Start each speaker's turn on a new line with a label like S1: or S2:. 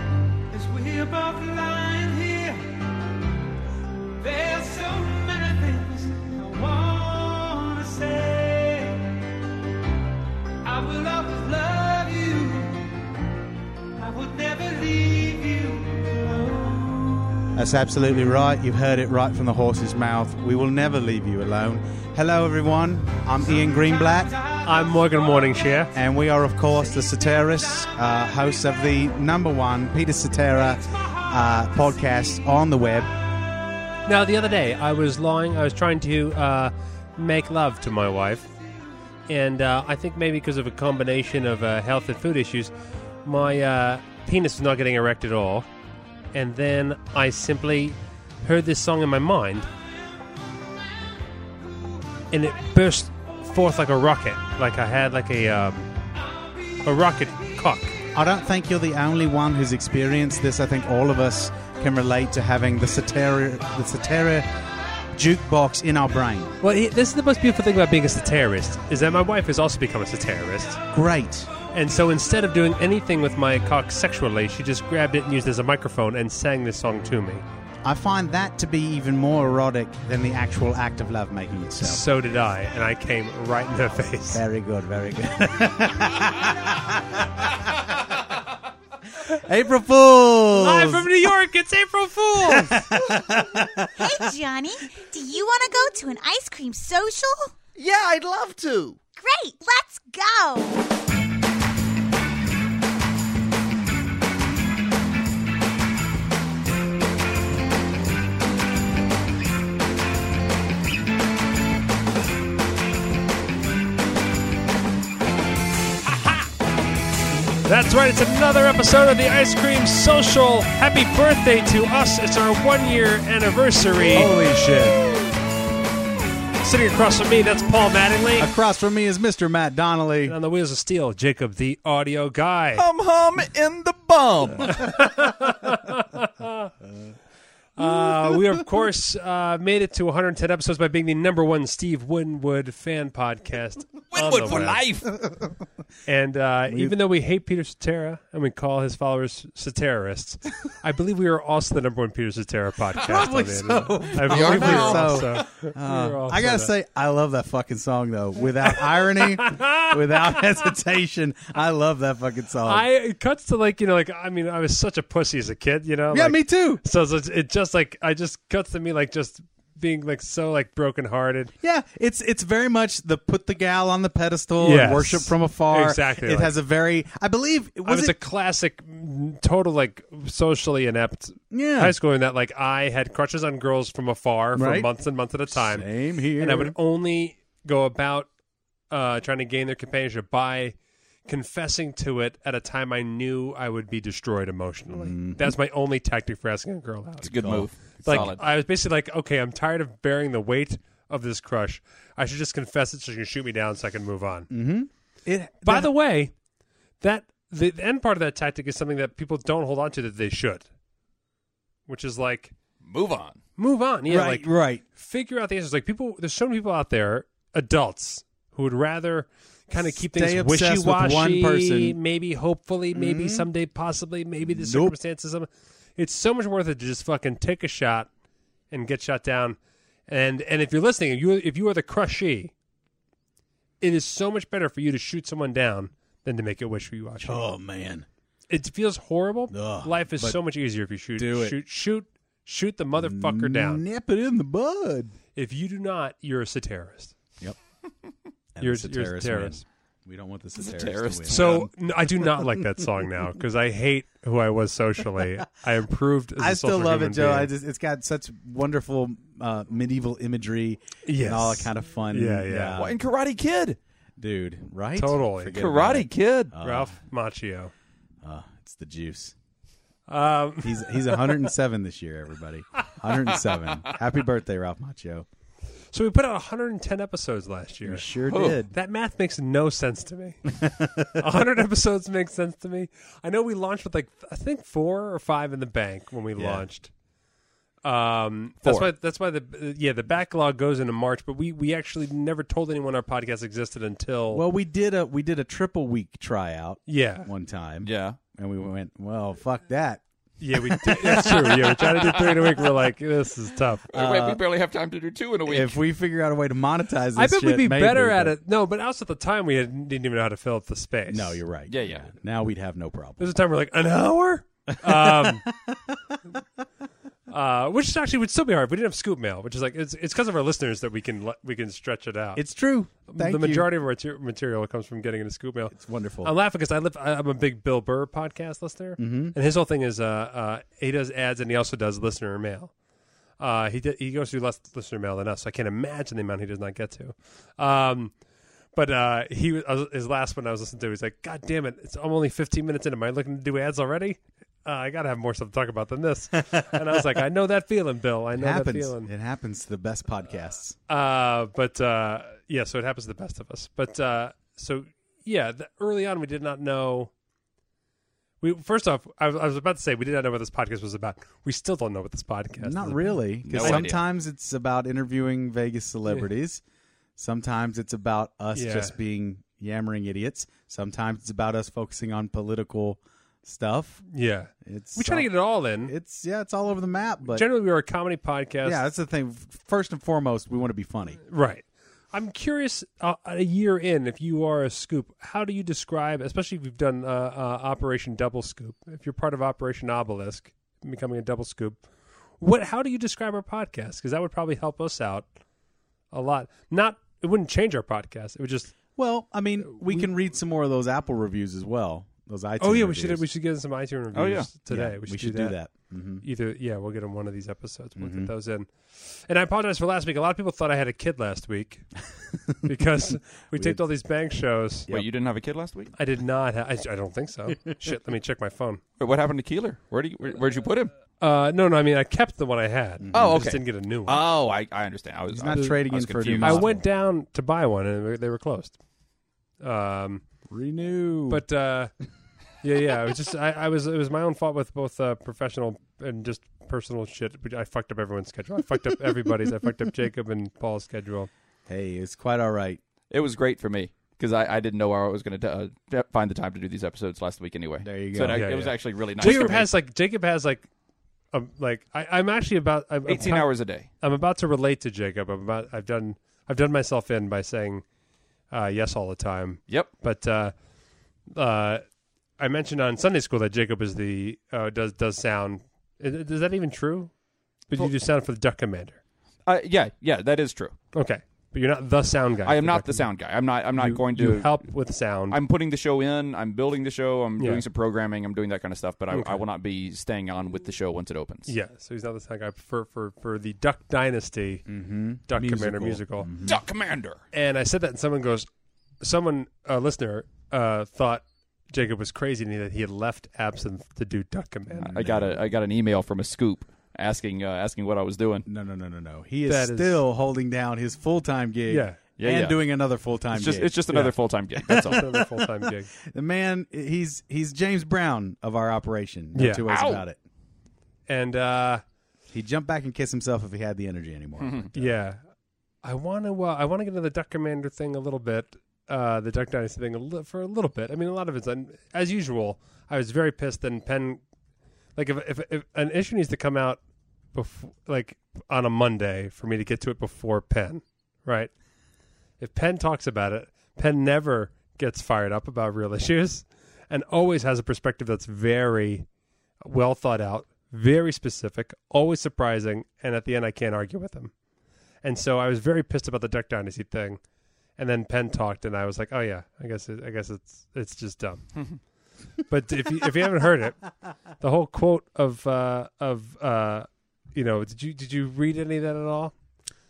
S1: as we're both lying here. There's so many things I wanna say. I will always love you. I would never leave you alone.
S2: That's absolutely right. You've heard it right from the horse's mouth. We will never leave you alone. Hello, everyone. I'm Ian Greenblatt,
S3: I'm Morgan Morningshare.
S2: and we are, of course, the Soterists, uh, hosts of the number one Peter Sotera uh, podcast on the web.
S3: Now, the other day, I was lying. I was trying to uh, make love to my wife, and uh, I think maybe because of a combination of uh, health and food issues, my uh, penis was not getting erect at all. And then I simply heard this song in my mind, and it burst forth like a rocket. Like I had like a um, a rocket cock.
S2: I don't think you're the only one who's experienced this. I think all of us can relate to having the Sotera, the Sotera jukebox in our brain.
S3: Well, he- this is the most beautiful thing about being a satirist is that my wife has also become a satirist.
S2: Great.
S3: And so instead of doing anything with my cock sexually, she just grabbed it and used it as a microphone and sang this song to me.
S2: I find that to be even more erotic than the actual act of lovemaking itself.
S3: So did I, and I came right in her face.
S2: Very good, very good. April Fools!
S3: I'm from New York. It's April Fool's.
S4: Hey, Johnny, do you want to go to an ice cream social?
S5: Yeah, I'd love to.
S4: Great, let's go.
S3: That's right. It's another episode of the Ice Cream Social. Happy birthday to us! It's our one-year anniversary.
S2: Holy shit.
S3: Sitting across from me, that's Paul Mattingly.
S2: Across from me is Mr. Matt Donnelly.
S3: And on the wheels of steel, Jacob, the audio guy.
S5: Hum hum in the bum.
S3: Uh, we, of course, uh, made it to 110 episodes by being the number one Steve Winwood fan podcast. Winwood for life. And uh, even though we hate Peter Cetera and we call his followers Ceterists, I believe we are also the number one Peter Cetera podcast. Probably so. I believe we
S2: now.
S3: are
S2: So, uh,
S3: also. we are also
S2: I gotta
S3: that.
S2: say, I love that fucking song though. Without irony, without hesitation, I love that fucking song.
S3: I it cuts to like you know like I mean I was such a pussy as a kid you know
S2: yeah,
S3: like-
S2: me too.
S3: so it's, it just like I just cuts to me like just being like so like brokenhearted
S2: Yeah, it's it's very much the put the gal on the pedestal
S3: Yes.
S2: and worship from afar.
S3: Exactly
S2: It
S3: like-
S2: has a very, I believe, was,
S3: I was
S2: it
S3: a classic, mm, total like socially inept
S2: Yeah.
S3: high schooler in that like I had crushes on girls from afar for
S2: Right.
S3: months and months at a time,
S2: Same here.
S3: and I would only go about uh, trying to gain their companionship by confessing to it at a time I knew I would be destroyed emotionally.
S2: Mm-hmm.
S3: That's my only tactic for asking a girl out.
S5: Good move.
S3: Like I was basically like, okay, I'm tired of bearing the weight of this crush. I should just confess it so she can shoot me down so I can move on.
S2: It,
S3: By the way, that the, the end part of that tactic is something that people don't hold on to that they should, which is like
S5: Move on.
S3: move on. Yeah,
S2: right,
S3: like
S2: right.
S3: figure out the answers. Like people, there's so many people out there, adults, who would rather kind of keep
S2: Stay
S3: things
S2: obsessed
S3: wishy
S2: with
S3: washy.
S2: one person. Mm-hmm.
S3: maybe hopefully, maybe someday, possibly, maybe the
S2: Nope.
S3: circumstances. some- It's so much worth it to just fucking take a shot and get shot down. And and if you're listening, if you if you are the crushy, it is so much better for you to shoot someone down than to make it wishy washy.
S2: Oh man.
S3: It feels horrible.
S2: Ugh,
S3: Life is
S2: but
S3: so much easier if you shoot
S2: do it.
S3: shoot shoot shoot the motherfucker down.
S2: Nip it in the bud.
S3: If you do not, you're a satirist.
S2: Yep.
S3: You're, you're a satirist.
S2: We don't want this
S5: a terrorist. win.
S3: So n- I do not like that song now because I hate who I was socially. I improved. As a
S2: I still
S3: social
S2: love it,
S3: human
S2: Joe.
S3: being.
S2: I just it's got such wonderful uh, medieval imagery
S3: Yes.
S2: and all that kind of fun.
S3: Yeah, yeah.
S5: Why in Karate Kid?
S2: dude, right?
S3: Totally.
S2: Forget about
S5: Karate
S2: it.
S5: Kid.
S3: Ralph Macchio.
S2: Oh, it's the juice.
S3: Um,
S2: He's he's 107 this year, everybody. 107. Happy birthday, Ralph Macchio.
S3: so we put out 110 episodes last year.
S2: You sure
S5: Oh.
S2: did.
S3: That math makes no sense to me. 100 episodes makes sense to me. I know we launched with like I think four or five in the bank when we
S2: Yeah.
S3: launched. Um, that's
S5: Four.
S3: why that's why the yeah the backlog goes into March, but we we actually never told anyone our podcast existed until
S2: Well, we did a we did a triple week tryout
S3: yeah
S2: one time.
S5: Yeah.
S2: and we went. Well, fuck that.
S3: yeah we did, that's true yeah we tried to do three in a week we're like this is tough.
S5: Wait, we barely have time to do two in a week.
S2: If we figure out a way to monetize this,
S3: I bet we'd
S2: shit,
S3: be
S2: maybe,
S3: better at
S2: but-
S3: it. No, but also at the time we had, didn't even know how to fill up the space.
S2: No, you're right.
S5: Yeah, yeah.
S2: Now we'd have no problem.
S3: There's a time we're like an hour, um, uh, which is actually would still be hard. if We didn't have scoop mail, which is like it's it's because of our listeners that we can let- we can stretch it out.
S2: It's true. Thank you.
S3: the majority of our mater- material comes from getting into scoop mail.
S2: It's wonderful. Mm-hmm.
S3: I'm laughing because I live. I- I'm a big Bill Burr podcast listener, and his whole thing is uh, uh, he does ads and he also does listener mail. Uh, he did, he goes through less listener mail than us, so I can't imagine the amount he does not get to. Um, but uh, he was- I was- his last one I was listening to, he's like, "God damn it! It's I'm only 15 minutes in. Am I looking to do ads already? Uh, I gotta have more stuff to talk about than this." and I was like, "I know that feeling, Bill. I
S2: it
S3: know that
S2: happens.
S3: feeling."
S2: It happens to the best podcasts.
S3: Uh, but uh, yeah, so it happens to the best of us. But uh, so yeah, the, early on we did not know. We first off, I, was- I was about to say we did not know what this podcast was about. We still don't know what this podcast. is
S2: Not
S3: about.
S2: really,
S5: No
S2: because
S5: idea.
S2: sometimes it's about interviewing Vegas celebrities. Sometimes it's about us
S3: Yeah.
S2: just being yammering idiots. Sometimes it's about us focusing on political stuff.
S3: Yeah,
S2: It's
S3: we try to get it all in.
S2: It's yeah, it's all over the map, but
S3: Generally, we are a comedy podcast.
S2: yeah, that's the thing. First and foremost, we want to be funny.
S3: right. I'm curious. Uh, a year in, if you are a scoop, how do you describe, especially if you've done uh, uh, Operation Double Scoop, if you're part of Operation Obelisk, becoming a double scoop, what? How do you describe our podcast? Because that would probably help us out a lot. Not it wouldn't change our podcast. It would just.
S2: Well, I mean, we, can read some more of those Apple reviews as well. Those iTunes.
S3: Uh, Oh yeah, we should
S2: reviews.
S3: we should get some iTunes reviews
S5: Oh, yeah.
S3: today.
S2: Yeah,
S3: we should,
S2: do that. hmm
S3: Either yeah, we'll get on one of these episodes. We'll get those in. And I apologize for last week. A lot of people thought I had a kid last week because we taped all these bank shows.
S5: Wait, you didn't have a kid last week?
S3: I did not. Ha- I, I don't think so. Shit, let me check my phone.
S5: Wait, what happened to Keeler? Where do you where, would you put him?
S3: Uh, no, no. I mean, I kept the one I had.
S5: Oh,
S3: I just
S5: okay.
S3: didn't get a new one.
S5: Oh, I, I understand. I was
S2: He's
S5: I
S2: not
S5: was-
S2: trading
S5: I was
S2: in for a new
S5: confused.
S3: I
S2: model.
S3: went down to buy one, and they were- they were closed. Um,
S2: Renew.
S3: but uh, yeah, yeah. It was just I, I was it was my own fault with both uh, professional and just personal shit. But I fucked up everyone's schedule. I fucked up everybody's. I fucked up Jacob and Paul's schedule.
S2: hey, it's quite all right.
S5: It was great for me because I, I didn't know where I was going to uh, find the time to do these episodes last week anyway.
S2: There you
S5: So
S2: go.
S5: it,
S3: Yeah,
S5: it was
S3: yeah.
S5: actually really nice.
S3: Jacob
S5: for me.
S3: has like Jacob has like. Um, like I, I'm actually about I'm, I'm
S5: 18
S3: kind-
S5: hours a day.
S3: I'm about to relate to Jacob. I'm about I've done I've done myself in by saying uh, yes all the time.
S5: Yep.
S3: But uh, uh, I mentioned on Sunday school that Jacob is the uh, does does sound. Is, is that even true? But you do sound for the Duck Commander.
S5: Uh, yeah, yeah, that is true.
S3: Okay, but you're not the sound guy.
S5: I am
S3: for
S5: not
S3: Duck
S5: the sound guy. I'm not. I'm
S3: Commander.
S5: not
S3: You-
S5: going
S3: you
S5: to.
S3: help with sound.
S5: I'm putting the show in. I'm building the show. I'm
S3: Yeah.
S5: doing some programming. I'm doing that kind of stuff. But I,
S3: Okay.
S5: I will not be staying on with the show once it opens.
S3: yeah, so he's not the sound guy for for for the Duck Dynasty
S5: Mm-hmm.
S3: Duck Commander musical.
S5: Duck Commander.
S3: And I said that, and someone goes, someone, a listener, uh, thought Jacob was crazy and that he had left Absinthe to do Duck Command.
S5: I got a. I got an email from a scoop asking uh, asking what I was doing.
S2: No, no, no, no, no. He is
S3: That is-
S2: still holding down his full time gig.
S3: Yeah.
S5: Yeah,
S2: and
S5: yeah.
S2: doing another full time
S5: It's
S2: gig.
S5: just it's just another full time gig. That's all.
S3: Another full time gig.
S2: the man. He's he's James Brown of our operation. No
S3: Yeah.
S2: two ways
S5: Ow.
S2: about it.
S3: And uh,
S2: He'd jump back and kiss himself if he had the energy anymore.
S3: yeah, I want to. Uh, I want to get into the Duck Commander thing a little bit, uh, the Duck Dynasty thing a li- for a little bit. I mean, a lot of it's un- as usual. I was very pissed, and Penn, like, if, if if an issue needs to come out before, like, on a Monday for me to get to it before Penn, right? If Penn talks about it, Penn never gets fired up about real issues, and always has a perspective that's very well thought out, very specific, always surprising, and at the end I can't argue with him. And so I was very pissed about the Duck Dynasty thing. And then Penn talked, and I was like, "Oh yeah, I guess it, I guess it's it's just dumb." but if you, if you haven't heard it, the whole quote of uh, of uh, you know, did you did you read any of that at all?